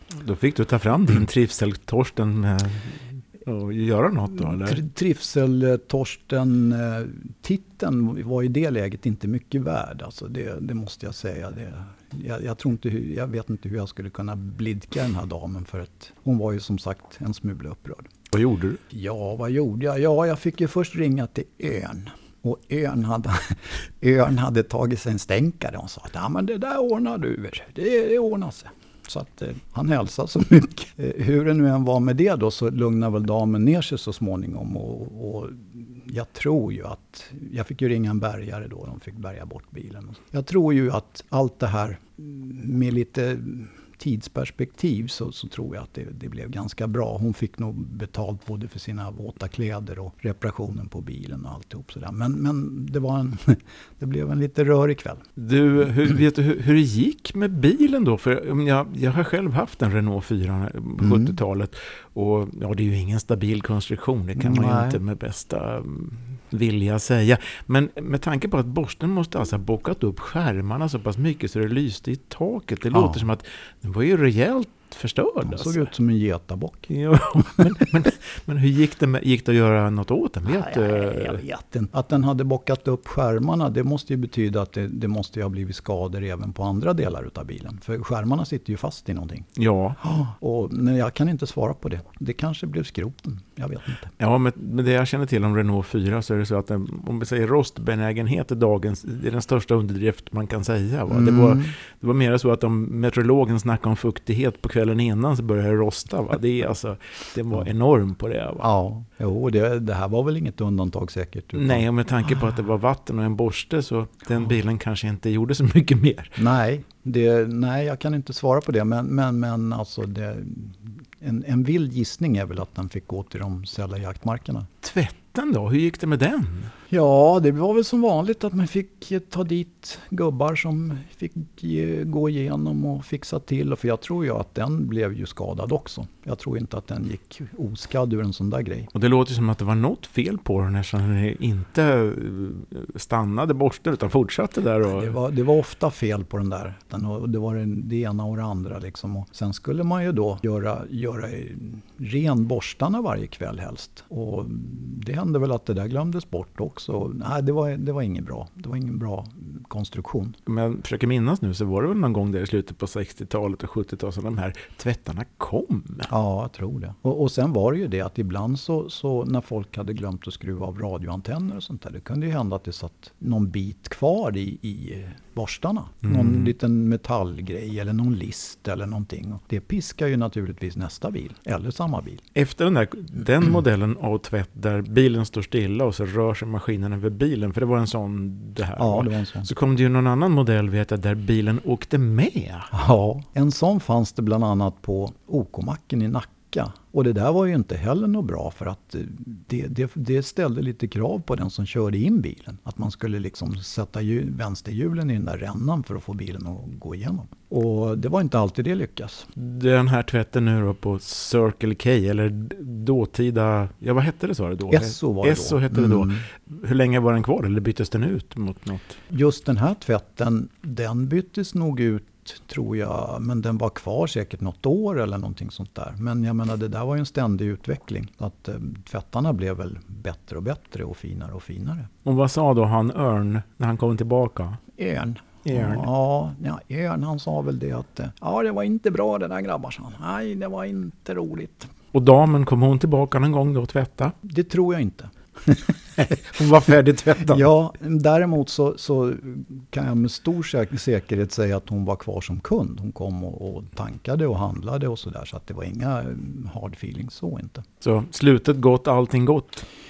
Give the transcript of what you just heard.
Då fick du ta fram din trivseltorsten med och göra något då eller? Tr- Trivseltorsten, eh, titeln var i det läget inte mycket värd. Alltså det, det måste jag säga. Det, jag, jag, tror inte hur, jag vet inte hur jag skulle kunna blidka den här damen för att hon var ju som sagt en smula upprörd. Vad gjorde du? Ja, vad gjorde jag? Ja, jag fick ju först ringa till ön. Och ön hade, ön hade tagit sig en stänkare och sa att ja, men det där ordnar du. Det, det ordnar sig. Så att eh, han hälsade så mycket. Eh, hur det nu än var med det då så lugnade väl damen ner sig så småningom. Och, och jag tror ju att, jag fick ju ringa en bärgare då, de fick bärga bort bilen. Jag tror ju att allt det här med lite tidsperspektiv så, så tror jag att det, det blev ganska bra. Hon fick nog betalt både för sina våta kläder och reparationen på bilen och alltihop sådär. Men, men det, var en, det blev en lite rörig kväll. Du, hur, vet du hur, hur det gick med bilen då? För jag, jag har själv haft en Renault 4 på Mm. 70-talet. Och ja, det är ju ingen stabil konstruktion, det kan man ju inte med bästa vilja säga. Men med tanke på att borsten måste alltså ha bockat upp skärmarna så pass mycket så det lyste i taket. Det Ja. låter som att den var ju rejält förstörd. Alltså. såg ut som en getabock. Ja, men, men, men hur gick det, med, gick det att göra något åt den? Vet du? Nej, jag vet inte. Att den hade bockat upp skärmarna, det måste ju betyda att det, det måste ju ha blivit skador även på andra delar av bilen. För skärmarna sitter ju fast i någonting. Ja, Och nej, jag kan inte svara på det. Det kanske blev skroten. Jag vet inte. Ja, med, med det jag känner till om Renault 4 så är det så att den, om vi säger rostbenägenhet är dagens, det är den största underdrift man kan säga. Va? Det, var, Mm. Det var mer så att om meteorologen snackade om fuktighet på kvällen innan så började det rosta. Va? Det, är alltså, det var enorm på det. Va? Ja, jo, det, det här var väl inget undantag säkert. utan- Nej, och med tanke på att det var vatten och en borste så den bilen kanske inte gjorde så mycket mer. Nej, det, nej, jag kan inte svara på det. Men, men, men alltså det, en, en vild gissning är väl att den fick gå till de sälla jaktmarkerna. Tvätten då, hur gick det med den? Ja, det var väl som vanligt att man fick ta dit gubbar som fick gå igenom och fixa till. För jag tror ju att den blev ju skadad också. Jag tror inte att den gick oskadd ur en sån där grej. Och det låter som att det var något fel på den eftersom den inte eh, stannade borsten utan fortsatte där. Och... Det, var, det var ofta fel på den där. Det var det ena och det andra liksom. Och sen skulle man ju då göra, göra ren borstarna varje kväll helst. Och det hände väl att det där glömdes bort också. Nej, det var, det var inget bra. Det var ingen bra konstruktion. Om jag försöker minnas nu så var det väl någon gång där i slutet på 60-talet och 70-talet som de här tvättarna kom? Ja, jag tror det. Och, och sen var det ju det att ibland så, så när folk hade glömt att skruva av radioantenner och sånt där. Det kunde ju hända att det satt någon bit kvar i, i borstarna. Mm. Någon liten metallgrej eller någon list eller någonting. Och det piskar ju naturligtvis nästa bil, eller samma bil. Efter den, där, den modellen av tvätt där bilen står stilla och så rör sig maskinen över bilen, för det var en sån det här Ja, det var en sån. Så kom det ju någon annan modell vet jag, där bilen åkte med. Ja, en sån fanns det bland annat på OK-macken i Nacka. Och det där var ju inte heller något bra för att det, det, det ställde lite krav på den som körde in bilen. Att man skulle liksom sätta vänsterhjulen i den där rännan för att få bilen att gå igenom. Och det var inte alltid det lyckas. Den här tvätten nu då på Circle K, eller dåtida, ja vad hette det sa du då? Esso var det Esso hette det då. Mm. Hur länge var den kvar eller byttes den ut mot något? Just den här tvätten, den byttes nog ut tror jag, men den var kvar säkert något år eller någonting sånt där. Men jag menar det där var ju en ständig utveckling. Att eh, tvättarna blev väl bättre och bättre och finare och finare. Och vad sa då han Örn när han kom tillbaka? Örn. Örn. Ja, ja, Örn han sa väl det att eh, ja det var inte bra det där grabbar, sa han. Nej, det var inte roligt. Och damen, kom hon tillbaka någon gång då och tvätta? Det tror jag inte. Hon var färdigtvättad. Ja, däremot så, så, kan jag med stor säkerhet säga att hon var kvar som kund. Hon kom och, och tankade och handlade och sådär. Så att det var inga hard feelings så inte. Så slutet gott, allting gott?